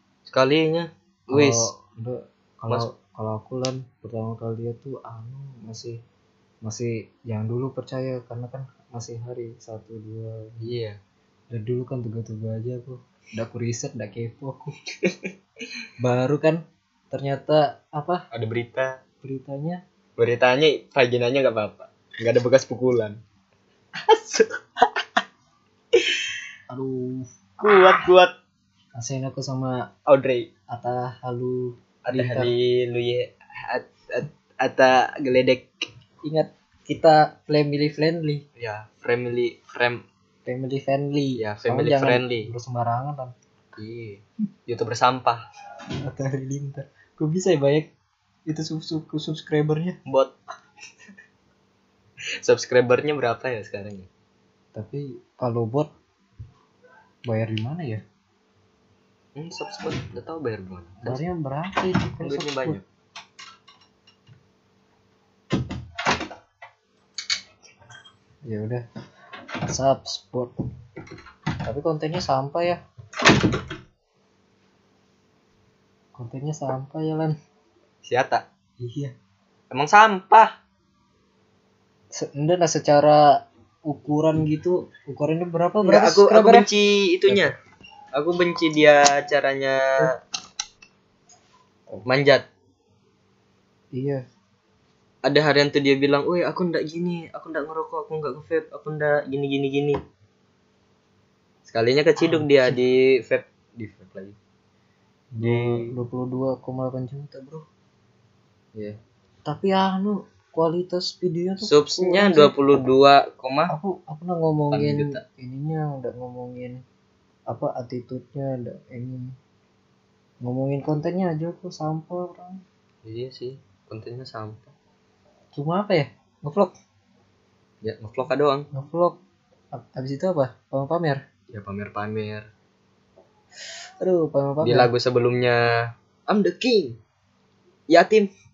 Sekalinya. Wis. Kalau- enggak, kalau kalau aku lan pertama kali lihat tuh anu masih masih yang dulu percaya karena kan masih hari satu dua Iya. dari dulu kan tugas-tugas aja aku udah aku riset udah kepo aku baru kan ternyata apa Ada berita. beritanya Beritanya vaginanya nggak apa-apa. Nggak ada bekas pukulan. aduh Kuat kuat kasihin aku sama Audrey. Atta Halu Ada Berita. hari lu ya. at- at- Ata geledek. ingat kita family friendly Ya family frame. family friendly Ya Kamu family jangan friendly. terus sembarangan kan Iya. Youtuber sampah. atau halilintar gue bisa ya banyak itu sub sub subscribernya Bot. Subscribernya berapa ya sekarang ya? tapi kalau bot bayar di mana ya Hmm, subscribe udah tahu bayar berapa? bayarnya berapa ya? Kalau Duitnya sub- banyak. ya udah subspot tapi kontennya sampah ya kontennya sampah ya lan Siata. iya Emang sampah. Se enggak lah secara ukuran gitu ukurannya berapa berapa aku aku subscribernya? benci itunya. Aku benci dia caranya manjat. iya Ada harian tuh dia bilang, "Woi, aku ndak gini, aku ndak ngerokok, aku nggak nge-vape, aku ndak gini gini gini." Sekalinya keciduk dia di vape di vape lagi. Di- dua puluh dua koma delapan juta bro Iya. tapi anu kualitas videonya tuh Subsnya kurang sih. 22, koma- aku aku udah ngomongin Delapan juta. ininya udah ngomongin apa attitude-nya udah ini ngomongin kontennya aja aku sampel orang Iya sih, kontennya sampah. cuma apa ya ngevlog Ya, ngevlog aja doang. ngevlog Ab- abis itu apa pamer pamer Ya pamer-pamer. aduh pamer pamer Di lagu sebelumnya, I'm the king. Yatim,